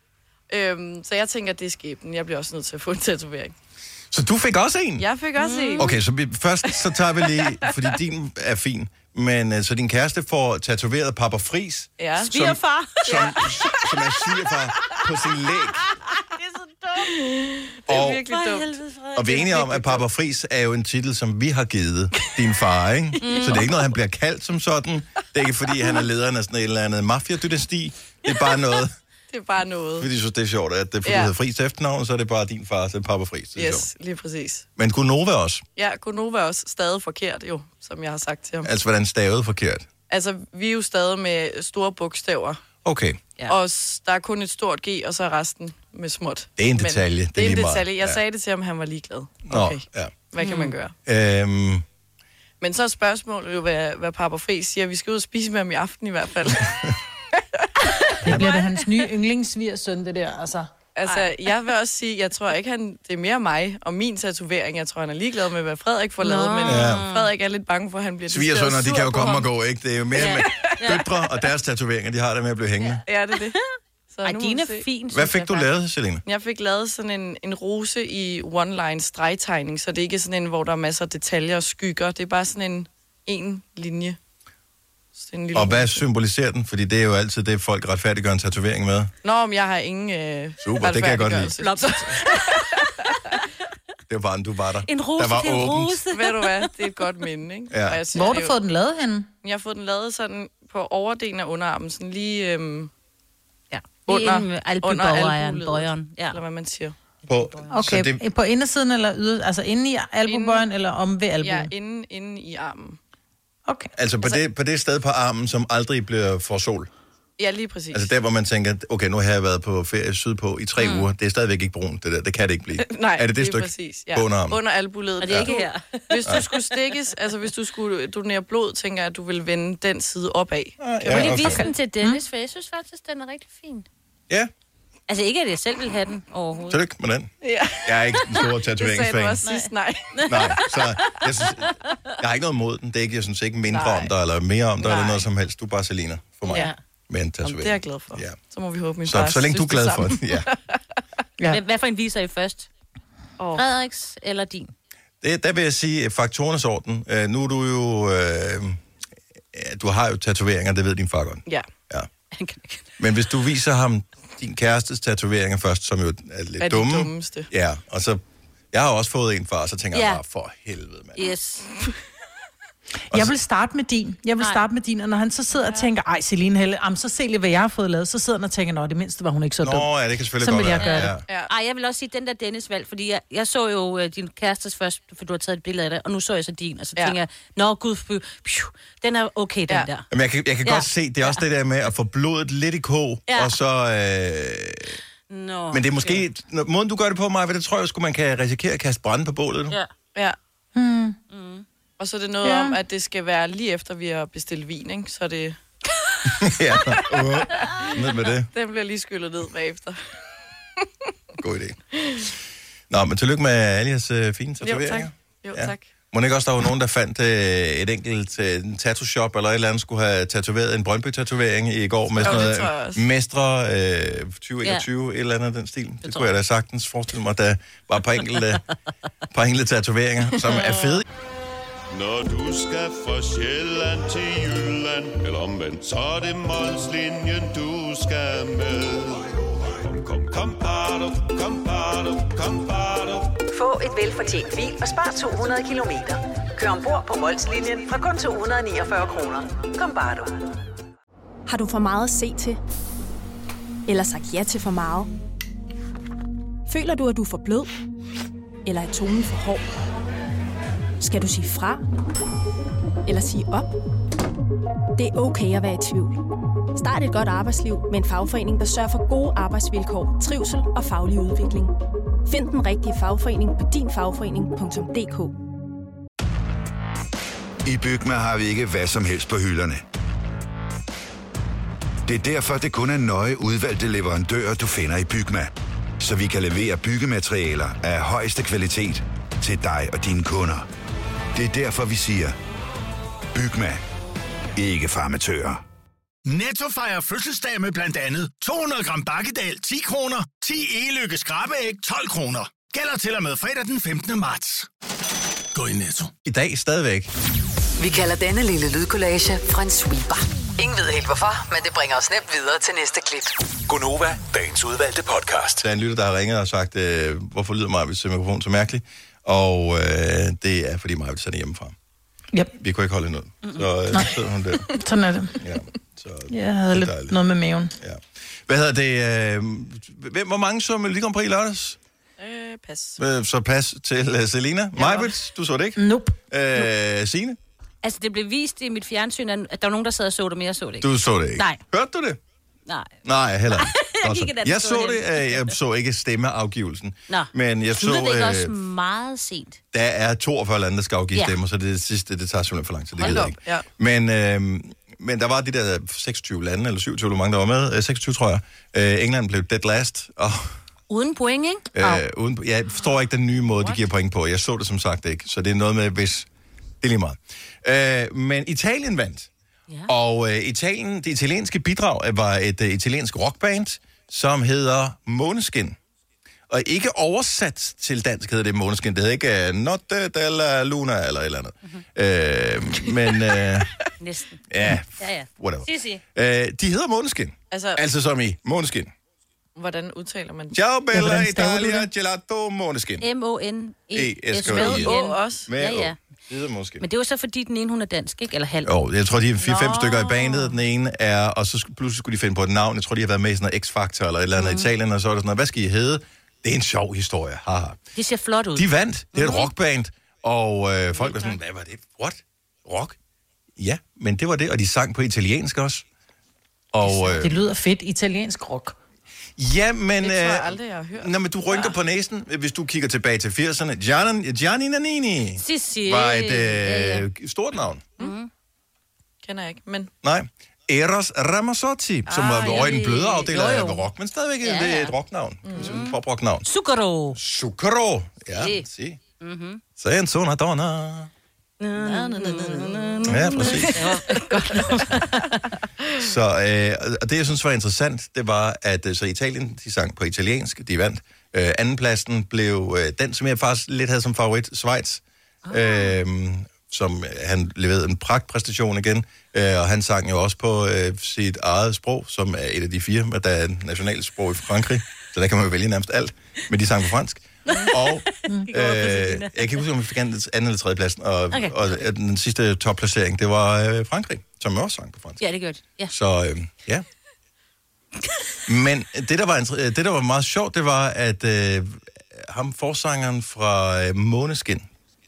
Øhm, så jeg tænker, det er skæbnen. Jeg bliver også nødt til at få en tatovering. Så du fik også en? Jeg fik også en. Hmm. Okay, så vi, først så tager vi lige, fordi din er fin, men øh, så din kæreste får tatoveret Papa Fris, Ja. Svigerfar. som, som er svigerfar på sin læg. Det er så dumt. Det er Og- virkelig dumt. Og vi er enige om, at Papa Fris er jo en titel, som vi har givet din far, ikke? Så det er ikke noget, han bliver kaldt som sådan. Det er ikke, fordi han er lederen af sådan et eller andet mafia-dynasti. Det er bare noget, Det er bare noget. fordi de synes, det er sjovt, at det er, fordi Ja. ja. hedder Fris til efternavn, så er det bare din far, så er det Papa Fris. Det er sjovt. Yes, lige præcis. Men Gunova også. Ja, Gunova er også stadig forkert, jo, som jeg har sagt til ham. Altså, hvordan stavede forkert. Altså, vi er jo stadig med store bogstaver. Okay. Ja. Og s- der er kun et stort G, og så er resten med småt. Det er en detalje, det er Men det er en lige meget. detalje. Jeg Ja. sagde det til ham, han var ligeglad. Nå, Okay, ja. hvad kan man Mm. gøre? Øhm, Men så er spørgsmålet jo, hvad, hvad Papa Fri siger. Vi skal ud og spise med ham i aften i hvert fald. Det bliver da hans nye yndlingssvigersøn, det der, altså. altså, jeg vil også sige, jeg tror ikke, han, det er mere mig og min tatovering. Jeg tror, han er ligeglad med, hvad Frederik får lavet. Men Ja. Frederik er lidt bange for, at han bliver Svigersønner, decideret de sur kan jo på komme ham. og gå, ikke? Det er jo mere ja. med døtre og deres tatoveringer, de har det med at blive hængende. Ja, det er det. Så Ej, nu må din vi er se. fin. Hvad synes fik jeg du faktisk. lavet, Selina? Jeg fik lavet sådan en, en rose i one-line stregtegning, så det er ikke sådan en, hvor der er masser af detaljer og skygger. Det er bare sådan en en linje. Sådan en lille Og hvad rose. symboliserer den? Fordi det er jo altid det, folk retfærdiggør en tatovering med. Nå, men jeg har ingen øh, Super, det kan jeg godt lide. retfærdiggørelse. Det var bare, en, du var der. En rose der var til en åbent. rose. Ved du hvad, det er et godt minde, ikke? Ja. Og jeg synes, Hvor har det du er jo- fået den lavet henne? Jeg har fået den lavet sådan på overdelen af underarmen, sådan lige øhm, Ja. Under- Under, under under albuejeren, albuledet. bøjeren. Ja. eller hvad man siger. På, Okay, så det, det... på indersiden eller yder, altså inde i albubøjen eller om ved Ja, albuen? inde, inde i armen. Okay. altså, på, det, på det sted på armen, som aldrig bliver for sol. Ja, lige præcis. Altså der, hvor man tænker, okay, nu har jeg været på ferie sydpå i tre mm. uger. Det er stadigvæk ikke brunt, det der. Det kan det ikke blive. Nej, er det det lige stykke præcis. på underarmen? Under albuledet. Og det er ikke her. Hvis du skulle stikkes, altså hvis du skulle donere blod, tænker jeg, at du vil vende den side opad. Må Ja, lige okay. vise den til Dennis, for jeg synes faktisk, den er rigtig fin. ja, Altså ikke, at jeg selv vil have den overhovedet. tillykke med den. Ja, Jeg er ikke en stor det sagde du tatoveringsfan. også sidst, nej. Nej, så jeg, synes, jeg har ikke noget imod den. Det er ikke, jeg synes ikke mindre Nej. Nej. om dig, eller mere om dig, Nej. eller Nej. noget som helst. Du er bare Selina for mig. Ja. Ja. Med en Jamen, tatovering. det er jeg glad for. Ja. Så må vi håbe, min far Så, så længe du er synes glad for samme. den, ja. Ja. Hvad- Hvad for en viser I først? Åh. Frederiks eller din? Det, der vil jeg sige, at faktorernes orden. Øh, nu er du jo... Øh, ja, du har jo tatoveringer, det ved din far godt. Ja, Ja. Han kan ikke. Men hvis du viser ham din kærestes tatoveringer først, som jo er lidt er det dumme. dummeste. Ja, og så... Jeg har også fået en far, så tænker ja. Ja. jeg bare, for helvede, mand. Yes. Jeg vil starte med din. Jeg vil Nej. starte med din, og når han så sidder og tænker, ej, Celine Helle, am, så se lige, hvad jeg har fået lavet, så sidder han og tænker, nå, det mindste var hun ikke så dum. Nå, ja, det kan selvfølgelig Sådan godt vil jeg være. gøre ja. det. Ja. Ej, jeg vil også sige den der Dennis valg, fordi jeg, jeg så jo øh, din kærestes først, for du har taget et billede af det, og nu så jeg så din, og så Ja. ja. tænker jeg, nå gud, fy, pju, den er okay, den Ja. ja. der. Jamen, jeg kan, jeg kan ja. Ja. godt se, det er også det der med at få blodet lidt i kog, ja. Ja. og så... Øh, Nå, men det er måske... Når, måden, du gør det på, mig, det tror jeg sgu, man kan risikere at kaste brænde på bålet. Ja. Ja. Ja. Mm. Og så er det noget Ja. ja. om, at det skal være lige efter, vi har bestilt vin, ikke? Så det, ja. Uh, ned med det. den bliver lige skyllet ned bagefter. God idé. Nå, men tillykke med alle jeres øh, fine Jo, tatoveringer. tak. Jo, Ja. ja. tak. Må det ikke også, der var nogen, der fandt øh, et enkelt øh, en tattoo-shop eller et eller andet, skulle have tatoveret en Brøndby-tatovering i går med Jo, sådan det noget tror jeg også. mestre øh, 2021, ja. et eller andet af den stil. Det, det kunne jeg da sagtens forestille mig, der var et par enkelte, par enkelte tatoveringer, som er fede. Når du skal fra Sjælland til Jylland, eller omvendt, så er det Molslinjen, du skal med. Kom, kom, kom, bado, kom, bado, kom, bado. Få et velfortjent bil og spar 200 kilometer. Kør ombord på Molslinjen fra kun 249 kroner. Kom bare du. Har du for meget at se til? Eller sagt ja til for meget? Føler du, at du er for blød? Eller er tonen for hård? Skal du sige fra? Eller sige op? Det er okay at være i tvivl. Start et godt arbejdsliv med en fagforening, der sørger for gode arbejdsvilkår, trivsel og faglig udvikling. Find den rigtige fagforening på dinfagforening.dk I Bygma har vi ikke hvad som helst på hylderne. Det er derfor, det kun er nøje udvalgte leverandører, du finder i Bygma. Så vi kan levere byggematerialer af højeste kvalitet til dig og dine kunder. Det er derfor, vi siger, Bygma. Ikke farmatører. Netto fejrer fødselsdag med blandt andet 200 gram bakkedal 10 kroner, 10 e-lykke skrabeæg 12 kroner. Gælder til og med fredag den 15. marts. Gå i Netto. I dag stadigvæk. Vi kalder denne lille lydkollage en sweeper. Ingen ved helt hvorfor, men det bringer os nemt videre til næste klip. Gunova, dagens udvalgte podcast. Der er en lytter, der har ringet og sagt, øh, hvorfor lyder Marvits mikrofon så mærkelig? Og øh, det er, fordi Marvits er hjemmefra. Yep. Vi kunne ikke holde hende ud. Så øh, sidder hun der. Sådan er det. Ja, så, Jeg havde lidt dejligt. noget med maven. Ja. Hvad hedder det? Øh, hvem, hvor mange så Melodi Grand Prix i lørdags? Øh, pas. Øh, Så pas til øh, Selina. Ja. Majbrits, du så det ikke? Nope. Øh, Signe, Altså, det blev vist i mit fjernsyn, at at der var nogen, der sad og så det, men jeg så det ikke. du så det ikke. Nej, Hørte du det? nej. Nej, heller ikke. Jeg Godt gik så. et andet jeg sted så hen. det, øh, jeg så ikke stemmeafgivelsen. Nå. Men jeg så, Lyder det ikke øh, også meget sent? der er 42 lande, der skal afgive Ja. stemmer, så det, er det sidste, det tager simpelthen for lang tid. Det Hold gider jeg op, ikke. Ja. Men, øh, men der var de der 26 lande, eller 27, hvor mange der var med. Øh, 26, tror jeg. Øh, England blev dead last, og Uden point, ikke? Øh, uden, jeg forstår ikke den nye måde, What? de giver point på. Jeg så det som sagt ikke, så det er noget med, hvis... Det er lige meget. Øh, men Italien vandt. Ja. Og øh, Italien, det italienske bidrag øh, var et øh, italiensk rockband, som hedder Måneskin. Og ikke oversat til dansk hedder det Måneskin. Det hedder ikke øh, Notte della Luna eller et eller andet. Mm-hmm. Øh, men øh, Næsten. ja, Ja, ja. whatever. Sig, sig. Øh, de hedder Måneskin. Altså- Altså som i Måneskin. Hvordan udtaler man det? Ciao Bella hvordan staver du Italia Gelato Måneskin. M-O-N-E-S-K-I-N. E-S-K-I-N. Med Å også. Med Ja, ja, ja. ja. Videre måske. Men det er jo så, fordi den ene, hun er dansk, ikke? Eller halv. Jo, jeg tror, de er Nå. 4-5 stykker i bandet, den ene er, og så skulle- pludselig skulle de finde på et navn. Jeg tror, de har været med i sådan noget X-Factor eller et eller andet Mhm. mm. Italien, og så er det sådan noget, hvad skal I hedde? Det er en sjov historie, haha. Det ser flot ud. Mhm. De vandt, det er Mhm. et rockband, og øh, folk var sådan, hvad var det? What? Rock? Ja, men det var det, og de sang på italiensk også. Og, øh, Det lyder fedt. Italiensk rock. ja, men... Det tror jeg øh, aldrig, jeg har hørt. Nå, men du rynker ja. på næsen, hvis du kigger tilbage til 80'erne. Gianni, Gianni Nannini Sig, sig. var et øh, Ja, ja. stort navn. Kender jeg ikke, men... Nej. Eros Ramazzotti, ah, som var over i den bløde afdeling af rock, men stadigvæk ja, Ja, det er ja. et rocknavn. Mm. Et poprocknavn. Zucchero. Zucchero. Ja, Det. si. Mm-hmm. en sona donna. Ja, præcis. så, øh, og det, jeg synes var interessant, det var, at øh, så Italien, de sang på italiensk, de vandt. Øh, andenpladsen blev øh, den, som jeg faktisk lidt havde som favorit, Schweiz. Øh, som øh, han leverede en pragtpræstation igen, øh, og han sang jo også på øh, sit eget sprog, som er et af de fire, men der er et nationalt sprog i Frankrig, så der kan man jo vælge nærmest alt, men de sang på fransk. Og Mm. øh, jeg kan ikke huske, om vi fik anden anden eller tredje pladsen, og, okay. Okay. og øh, den sidste topplacering, det var øh, Frankrig, som også sang på fransk. Ja, det gør det. Ja. Så øh, ja. Men det der, var, inter- øh, det, der var meget sjovt, det var, at øh, ham forsangeren fra øh, Måneskin